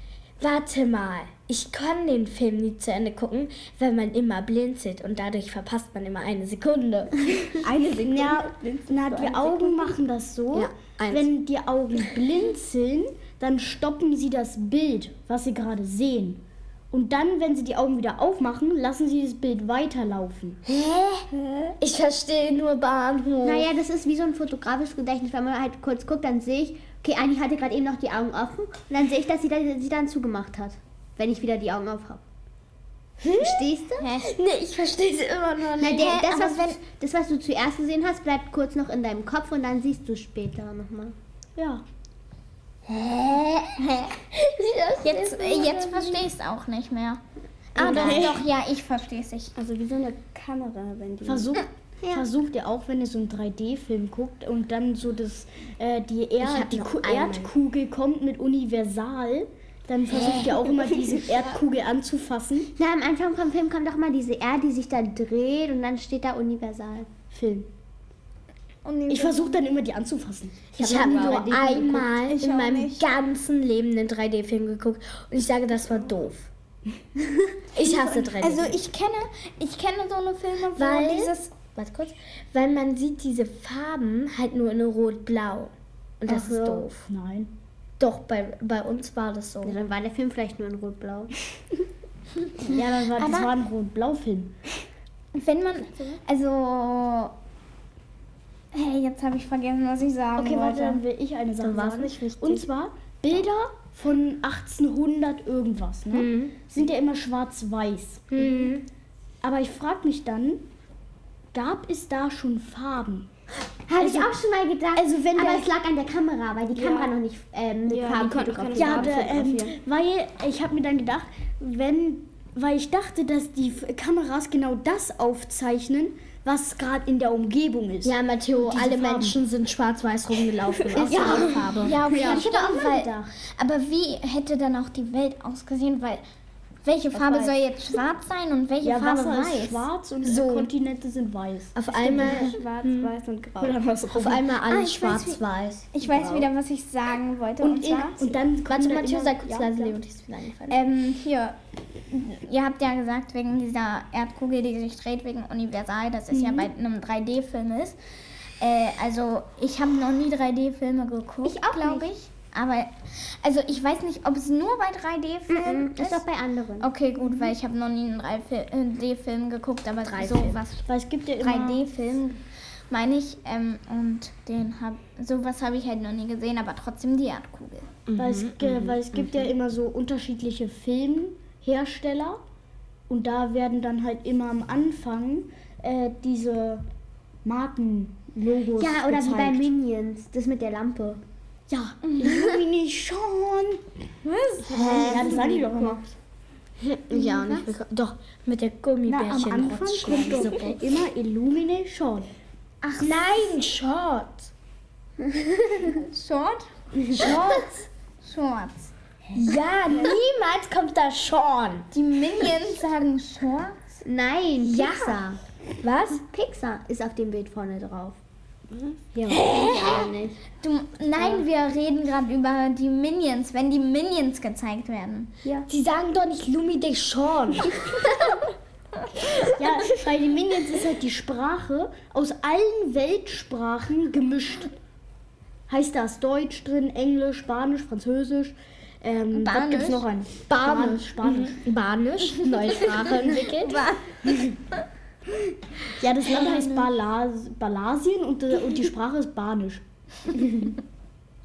warte mal, ich kann den Film nie zu Ende gucken, weil man immer blinzelt und dadurch verpasst man immer eine Sekunde. Eine Sekunde. Ja, na, die Augen machen das so. Ja, eins. wenn die Augen blinzeln, dann stoppen sie das Bild, was sie gerade sehen. Und dann, wenn sie die Augen wieder aufmachen, lassen sie das Bild weiterlaufen. Ich verstehe nur Bahnhof. Naja, das ist wie so ein fotografisches Gedächtnis. Wenn man halt kurz guckt, dann sehe ich, okay, Anni hatte gerade eben noch die Augen offen und dann sehe ich, dass sie da- sie dann zugemacht hat, wenn ich wieder die Augen auf habe. Verstehst du? Nee, ich verstehe es immer noch Na, nicht. der, das, was, das, was du zuerst gesehen hast, bleibt kurz noch in deinem Kopf und dann siehst du später nochmal. Ja. Jetzt, äh, jetzt verstehe ich es auch nicht mehr. Ah, doch, doch, ja, ich verstehe es nicht. Also wie so eine Kamera, wenn die. Versucht, Ah, versucht ihr auch, wenn ihr so einen 3D-Film guckt und dann so das, äh, die, Erd, die Ku- Erdkugel kommt mit Universal, dann versucht ihr auch immer, diese Erdkugel anzufassen. Na, am Anfang vom Film kommt doch mal diese R, die sich da dreht und dann steht da Universal. Film. Ich versuche dann immer, die anzufassen. Ich habe nur einmal in meinem ganzen Leben einen 3D-Film geguckt und ich sage, das war doof. Ich hasse 3D. Also ich kenne, ich kenne so eine Filme, wo Weil- dieses. Warte kurz. Weil man sieht diese Farben halt nur in Rot-Blau. Und das ist doof. Nein. Doch, bei, bei uns war das so. Ja, dann war der Film vielleicht nur in Rot-Blau. Ja, das war, das Aber- war ein Rot-Blau-Film. Wenn man. Also. Hey, jetzt habe ich vergessen, was ich sagen Okay, warte, wollte. dann will ich eine Sache war's sagen. nicht richtig. Und zwar Bilder von 1800 irgendwas, ne? Sind ja immer schwarz-weiß. Aber ich frage mich dann, gab es da schon Farben? Habe ich auch schon mal gedacht. Also wenn aber der- es lag an der Kamera, weil die Kamera noch nicht ähm, mit Ja, die Farben konnten noch keine fotografiert Ja, Farben da, ähm, fotografieren. weil ich habe mir dann gedacht, wenn, weil ich dachte, dass die F- Kameras genau das aufzeichnen, was gerade in der Umgebung ist. Ja, Matteo, Diese alle Farben. Menschen sind schwarz-weiß rumgelaufen. Aus ja. Farbe. Ja, okay, ja. hab auch mal weil, gedacht. aber wie hätte dann auch die Welt ausgesehen? Weil welche Farbe soll jetzt schwarz sein und welche Ja, Farbe Wasser ist weiß? schwarz und So. Kontinente sind weiß. Auf einmal, Schwarz, weiß und grau. Oder was auf einmal Ah, alles ich weiß, wie- schwarz-weiß. Ich weiß wieder, was ich sagen wollte. Und, Und, in, zwar, und dann kommt Warte, dann Matteo, immer- sei kurz ja, leise, ja. Leo, die ist wieder eingefallen. ähm, hier, ihr habt ja gesagt, wegen dieser Erdkugel, die sich dreht, wegen Universal, das ist ja bei einem 3D-Film ist. Äh, also, ich habe noch nie 3D-Filme geguckt, glaube ich. Aber also ich weiß nicht, ob es nur bei 3D-Filmen Mhm, ist. Ist auch bei anderen. Okay, gut, weil ich habe noch nie einen 3D-Film geguckt, aber so was Weil es gibt ja immer 3D-Film meine ich ähm, und den hab sowas habe ich halt noch nie gesehen, aber trotzdem die Erdkugel. Weil es, ge- weil es gibt ja immer so unterschiedliche Filmhersteller und da werden dann halt immer am Anfang äh, diese Markenlogos Ja, oder wie bei gezeigt. Minions, das mit der Lampe. Ja, Lumini schon. Was? Ja, das sag ich doch immer. Ja, und ich bekomme, doch, mit der Gummibärchen Oh, am Anfang kommt doch immer Illumine schon. Ach nein, Short. Short? Shorts. Shorts. ja, niemals kommt da Sean. Die Minions sagen Shorts? Nein, Pixar. Was? Pixar ist auf dem Bild vorne drauf. Mhm. Du, nein, wir reden gerade über die Minions, wenn die Minions gezeigt werden. Die sagen doch nicht Lumi de Sean. Ja, bei den Minions ist halt die Sprache aus allen Weltsprachen gemischt. Heißt da ist Deutsch drin, Englisch, Spanisch, Französisch. Ähm, was gibt's Banisch? noch ein? Banisch. Spanisch. Banisch, neue Sprache entwickelt. Mhm. Ja, das Land heißt Balas Balasien und, äh, und die Sprache ist Banisch.